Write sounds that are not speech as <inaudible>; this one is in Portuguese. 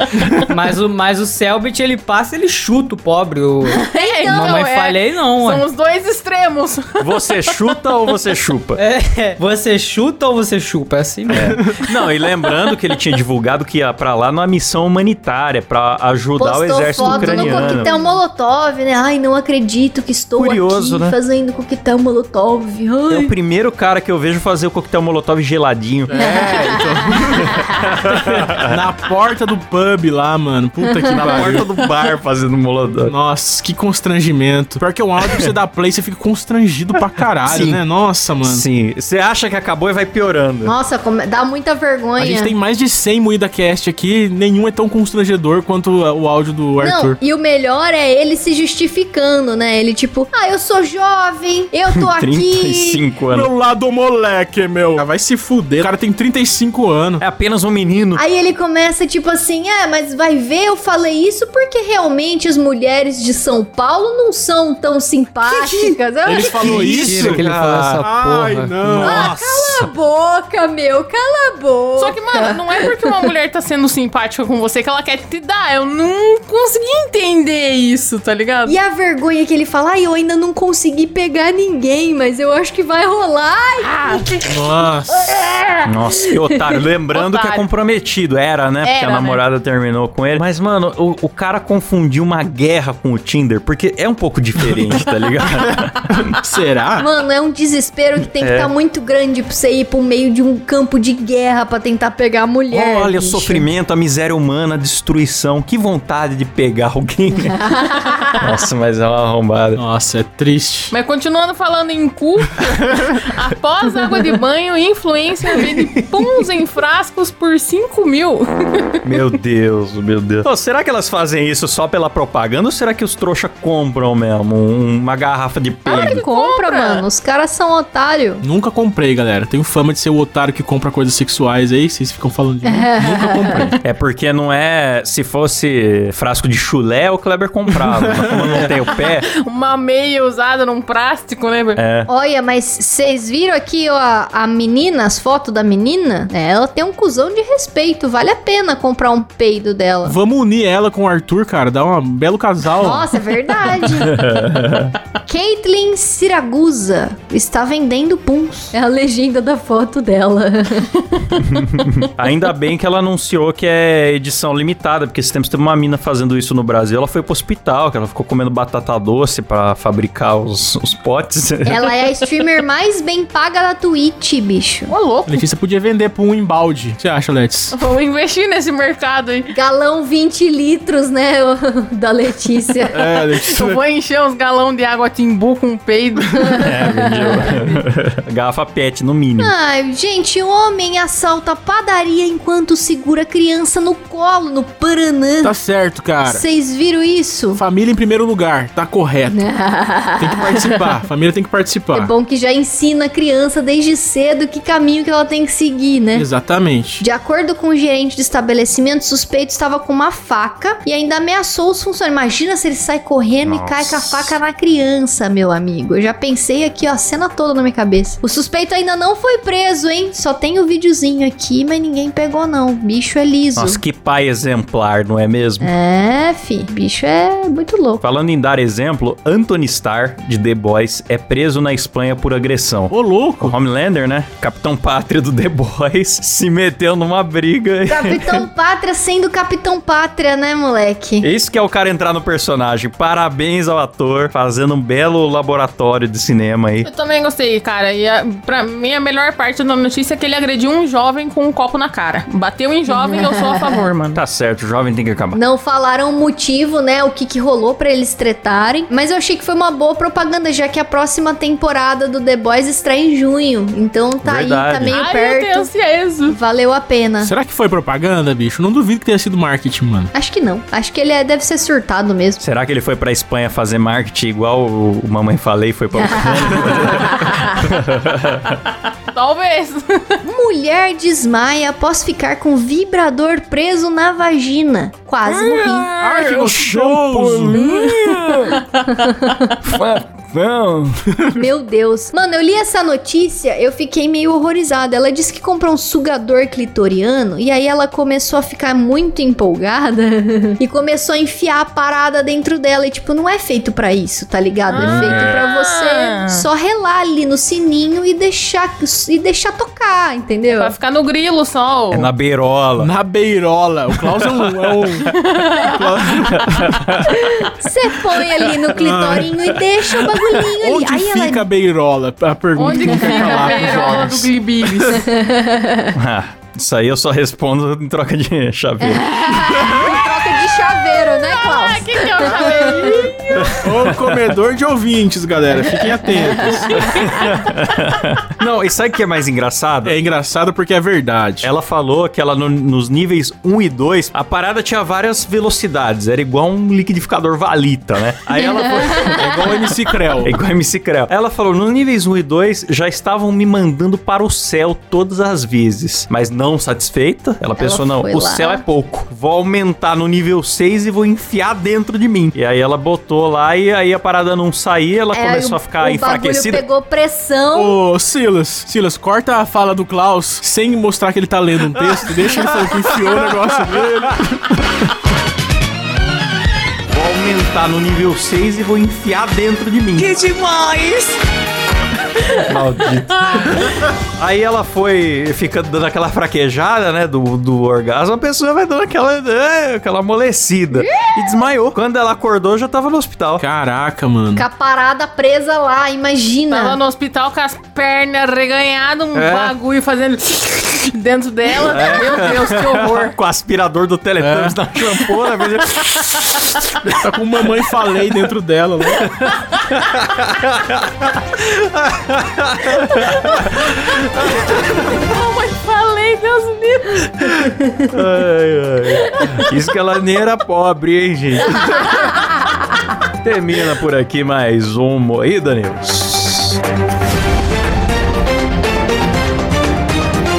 Mas o, mas o Selbit, ele passa, ele chuta o pobre. O Então, É, a mamãe é. falei não, São ué. os dois extremos. Você chuta ou você <laughs> chupa? É, você chuta ou você chupa? É assim mesmo. Não, e lembrando que ele tinha divulgado que ia pra lá numa missão humanitária pra ajudar o Postou exército foto no ucraniano. coquetel molotov, né? Ai, não acredito que estou Curioso, aqui né? fazendo coquetel molotov. É o Ai. primeiro cara que eu vejo fazer o coquetel molotov geladinho. É. Na porta do pub lá, mano. Puta que Na porta pariu. do bar <laughs> fazendo molotov. Nossa, que constrangimento. Pior que é um áudio que você dá play, você fica constrangido pra caralho, Sim. né? Nossa, mano. Sim, você acha que acabou e vai piorando. Nossa, como- dá muita vergonha. A gente tem mais de 100 moída cast aqui, nenhum é tão constrangedor quanto é, o áudio do Arthur. Não, e o melhor é ele se justificando, né? Ele tipo, ah, eu sou jovem, eu tô aqui. 35 anos. Meu lado moleque, meu. Ah, Vai se fuder. O cara tem 35 anos. É apenas um menino. Aí ele começa tipo assim, é, mas vai ver, eu falei isso porque realmente as mulheres de São Paulo não são tão simpáticas. Ele falou Mentira isso, que ele falou essa porra. Ai, não. "Ah, Cala a boca, meu, cala a boca. Só que, mano, não é porque uma mulher tá sendo simpática com você que ela quer te dar. Eu não consegui entender isso, tá ligado? E a vergonha que ele fala, ai, eu ainda não consegui pegar ninguém, mas eu acho que vai rolar. Ai, Nossa. Nossa, que otário. Lembrando que é Otário. comprometido. Era, né? Porque Era, a né? namorada terminou com ele. Mas, mano, o, o cara confundiu uma guerra com o Tinder, porque é um pouco diferente, tá ligado? Será? Mano, é um desespero que tem que É. estar muito grande pra você ir pro meio de um campo de guerra pra tentar pegar a mulher. Olha o É, bicho. sofrimento, a miséria humana, a destruição. Que vontade de pegar alguém. né? Nossa, mas é uma arrombada. Nossa, é triste. Mas continuando falando em cu, <laughs> após água de banho, influencer vende puns em frascos por 5 mil. Meu Deus, meu Deus. Ô, será que elas fazem isso só pela propaganda ou será que os trouxa compram mesmo um- uma garrafa de peido? Compra, Compra. mano. Os caras são otário. Nunca comprei, galera. Tenho fama de ser o otário que compra coisas sexuais aí, vocês ficam falando de mim. Nunca comprei. É porque não é. Se fosse frasco de chulé, o Kleber comprava. Mas como não tem o pé, Uma meia usada num plástico, né? é. Olha, mas vocês viram aqui ó, a, a menina, as fotos da menina? É, ela tem um cuzão de respeito. Vale a pena comprar um peido dela. Vamos unir ela com o Arthur, cara. Dá um belo casal. Nossa, <laughs> é verdade. Caitlyn Siragusa está vendendo puns. É a legenda da foto dela. Ainda bem que ela anunciou que é edição limitada, porque esses tempos teve uma mina fazendo isso no Brasil. Ela foi pro hospital, que ela ficou comendo batata doce pra fabricar os, os potes. <laughs> Ela é a streamer mais bem paga da Twitch, bicho. Ô, louco. Letícia podia vender por um embalde. O que você acha, Let's? Vamos investir nesse mercado aí. Galão 20 litros, né, <laughs> o- da Letícia. É, Eu Letícia. vou encher uns galão de água timbu com <laughs> um peido. É, vendeu. <laughs> Garrafa pet, no mínimo. Ai, gente, um homem assalta a padaria enquanto segura a criança no colo, no Paraná. Tá certo, cara. Vocês viram isso? Família em primeiro lugar. Tá correto. Tem que <laughs> participar. Família tem que Né? É participar. bom que já ensina a criança desde cedo que caminho que ela tem que seguir, né? Exatamente. De acordo com o gerente do estabelecimento, o suspeito estava com uma faca e ainda ameaçou os funcionários. Imagina se ele sai correndo e Nossa. cai com a faca na criança, meu amigo. Eu já pensei aqui, ó, a cena toda na minha cabeça. O suspeito ainda não foi preso, hein? Só tem o videozinho aqui, mas ninguém pegou, não. O bicho é liso. Nossa, que pai exemplar, não é mesmo? É, fi, bicho é muito <laughs> louco. Falando em dar exemplo, Anthony Starr, de The Boys, é preso na Espanha por agressão. Ô, O louco. Homelander, né? Capitão Pátria do The Boys, <laughs> se meteu numa briga. Tá <laughs> Capitão Pátria sendo Capitão Pátria, né, moleque? Isso que é o cara entrar no personagem. Parabéns ao ator, fazendo um belo laboratório de cinema aí. Tá Eu também gostei, cara. E a, pra mim, a melhor parte da notícia é que ele agrediu um jovem com um copo na cara. Bateu em jovem, eu sou a favor, mano. Tá certo, o jovem tem que acabar. Não falaram o motivo, né? O que, que rolou pra eles tretarem. Mas eu achei que foi uma boa propaganda, já que a próxima temporada do The Boys estreia em junho. Então tá aí, tá Verdade. meio Ai, meu perto. Deus, e é isso. Valeu a pena. Será que foi propaganda, bicho? Não duvido que tenha sido marketing, mano. Acho que não. Acho que ele é- deve ser surtado mesmo. Será que ele foi pra Espanha fazer marketing igual o, o Mamãe Falei <laughs> foi pra Ucrânia? Talvez. Então. Mulher desmaia após ficar com vibrador preso na vagina. Ah, é Quase morri. Ai, que gostoso! Não. Meu Deus. Mano, eu li essa notícia, eu fiquei meio horrorizada. Ela disse que comprou um sugador clitoriano e aí ela começou a ficar muito empolgada <laughs> e começou a enfiar a parada dentro dela. E tipo, não é feito pra isso, tá ligado? É feito pra você só relar ali no sininho e deixar, e deixar tocar, entendeu? Vai ficar no grilo só. É na beirola. Na beirola. O Klaus é <laughs> um. É um... Você põe ali no clitorinho e deixa o bagulhinho ali. Onde aí ela é fica a beirola? A pergunta Onde que que não quer calar nos fica a beirola do jogos. glibibis? <laughs> Ah, isso aí eu só respondo em troca <laughs> de <laughs> chaveiro. troca de chaveiro, né, Klaus? Ah, que que eu chamei? Ô comedor de ouvintes, galera. Fiquem atentos. Não, e sabe o que é mais engraçado? É engraçado porque é verdade. Ela falou que ela no- nos níveis 1 e 2, a parada tinha várias velocidades, era igual um liquidificador valita, né? Aí ela <laughs> foi, É igual o MC Creu. é igual MC Creu. Ela falou, nos níveis 1 e 2 já estavam me mandando para o céu todas as vezes, mas não satisfeita. Ela, pensou, não, foi o lá. céu é pouco. Vou aumentar no nível 6 e vou enfiar dentro de mim. E aí ela botou lá e aí a parada não saía, ela É, começou o- a ficar O bagulho enfraquecida. pegou pressão. Ô, Silas, Silas, corta a fala do Klaus sem mostrar que ele tá lendo um texto. Deixa ele falar que enfiou o negócio dele. Vou aumentar no nível 6 e vou enfiar dentro de mim. Que demais! Maldito. <laughs> Aí ela foi ficando dando aquela fraquejada, né? Do, do orgasmo, a pessoa vai dando aquela, é, aquela amolecida. E desmaiou. Quando ela acordou, já tava no hospital. Caraca, mano. Com a parada presa lá, Tava imagina. no hospital com as pernas reganhadas, um É. bagulho fazendo dentro dela. Meu Deus, que horror. Com o aspirador do Teletubbies na <laughs> champona. mas- É. Tá com mamãe falei dentro dela, né? Não, mas falei, Deus me livre. Ai, ai. Isso que ela nem era pobre, hein, gente? Termina por aqui mais um Moída News.